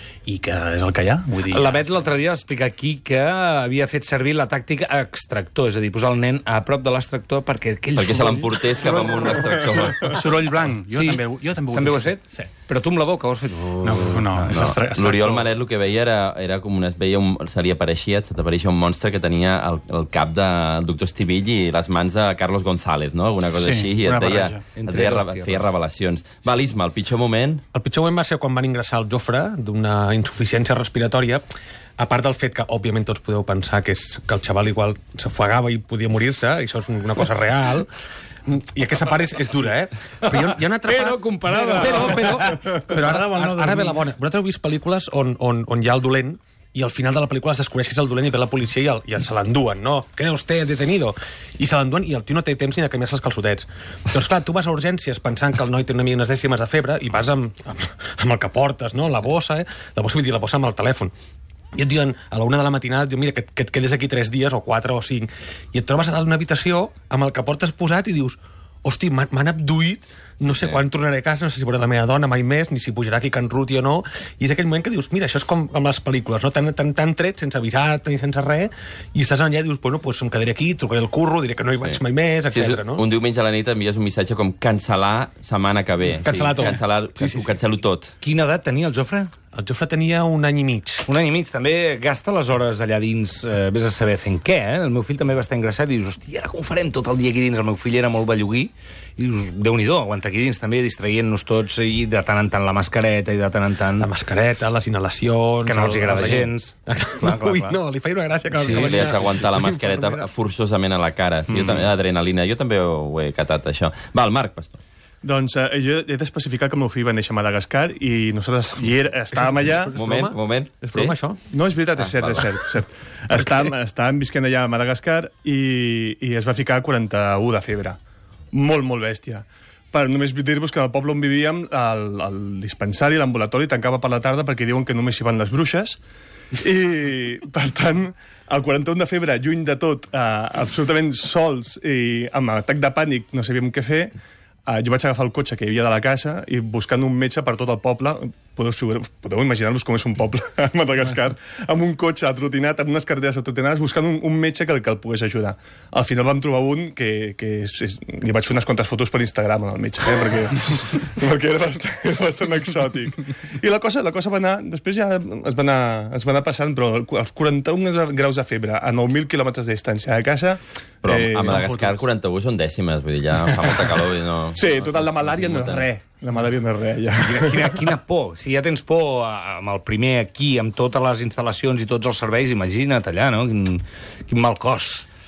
i que és el que hi ha. Vull dir, La Bet l'altre dia va explicar aquí que havia fet servir la tàctica extractor, és a dir, posar el nen a prop de l'extractor perquè aquell Perquè se soroll- l'emportés cap amunt l'extractor. Soroll blanc. Jo Sí. també, ho- jo també ho, També ho has fet? Sí. Però tu amb la boca ho has fet? Uh. No, no, no, és estra- No, extractor. L'Oriol Manet el que veia era, era com una... es Veia un, se li apareixia, se t'apareixia un monstre que tenia el, el cap de el doctor Estivill i les mans de Carlos González, no? Alguna cosa Sí, així. I et una deia, barreja. et Entre deia, dos re- tierras. feia revelacions. Va, l'Isma, el pitjor moment... El pitjor moment va ser quan van ingressar el Jofre d'una insuficiència respiratòria, a part del fet que, òbviament, tots podeu pensar que, és, que el xaval igual s'ofegava i podia morir-se, i això és una cosa real, i aquesta part és, és dura, eh? Però hi ha, hi ha una altra Però part... comparada. Però, però, però ara, ara, ara ve la bona. Vosaltres heu vist pel·lícules on, on, on hi ha el dolent i al final de la pel·lícula es descobreix que és el dolent i ve la policia i, el, i el se l'enduen, no? ¿Cree usted detenido? I se l'enduen i el tio no té temps ni de canviar-se els calçotets. Doncs clar, tu vas a urgències pensant que el noi té una mica unes dècimes de febre i vas amb, amb, amb el que portes, no? La bossa, eh? La bossa vull dir la bossa amb el telèfon. I et diuen a la una de la matinada, et diuen, mira, que, et- que et quedes aquí tres dies o quatre o cinc. I et trobes a dalt d'una habitació amb el que portes posat i dius, hosti, m'han m'han abduït, no sé quan tornaré a casa, no sé si veuré la meva dona mai més, ni si pujarà aquí a Can Ruti o no, i és aquell moment que dius, mira, això és com amb les pel·lícules, no? Tan, tan, tan tret, sense avisar-te ni sense res, i estàs allà i dius, bueno, doncs em quedaré aquí, trucaré el curro, diré que no hi vaig mai més, Sí, és etc. no? Un diumenge a la nit envies un missatge com cancelar setmana que ve. Mm, Cancel·lar tot. Cancelar, sí, sí, sí. Cancelo tot. Quina edat tenia el Jofre? El Jofre tenia un any i mig. Un any i mig. També gasta les hores allà dins, eh, vés a saber fent què, eh? El meu fill també va estar ingressat i dius, hòstia, ara com farem tot el dia aquí dins? El meu fill era molt bellugui i dius, déu-n'hi-do, aguanta aquí dins també, distraient-nos tots i de tant en tant la mascareta i de tant en tant... La mascareta, les inhalacions... Que no els agrada gens. Clar, clar, Ui, clar. no, li feia una gràcia. Que Sí, que li has venia- d'aguantar la Mm. mascareta forçosament a la cara. Sí, Mm. jo també, adrenalina. Jo també ho he catat, això. Va, el Marc, pastor. Doncs eh, jo he d'especificar que el meu fill va néixer a Madagascar i nosaltres hi era, estàvem allà... Moment, broma? moment. És broma, això? No, és veritat, és cert, és cert. és cert. Estàvem, estàvem visquent allà a Madagascar i, i es va ficar a 41 de febre. Molt, molt bèstia. Per només dir-vos que en el poble on vivíem, el, el dispensari, l'ambulatori, tancava per la tarda perquè diuen que només hi van les bruixes. I, per tant, el 41 de febre, lluny de tot, eh, absolutament sols i amb atac de pànic, no sabíem què fer, eh, jo vaig agafar el cotxe que hi havia de la casa i buscant un metge per tot el poble, podeu, figurar- podeu imaginar-vos com és un poble a Madagascar, amb un cotxe atrotinat, amb unes carreteres atrotinades, buscant un, un metge que, el- que el pogués ajudar. Al final vam trobar un que, que és, és, li vaig fer unes quantes fotos per Instagram al metge, eh? perquè, perquè era bastant, era bastant exòtic. I la cosa, la cosa va anar, després ja es va anar, es va anar passant, però els 41 graus de febre a 9.000 quilòmetres de distància de casa... eh, Però a Madagascar 41 són dècimes, vull dir, ja fa molta calor. vull dir, No, Sí, no, total, la malària no és res. La malària no és res, ja. Quina, quina, quina por. Si ja tens por a- amb el primer aquí, amb totes les instal·lacions i tots els serveis, imagina't allà, no? Quin, quin mal cos.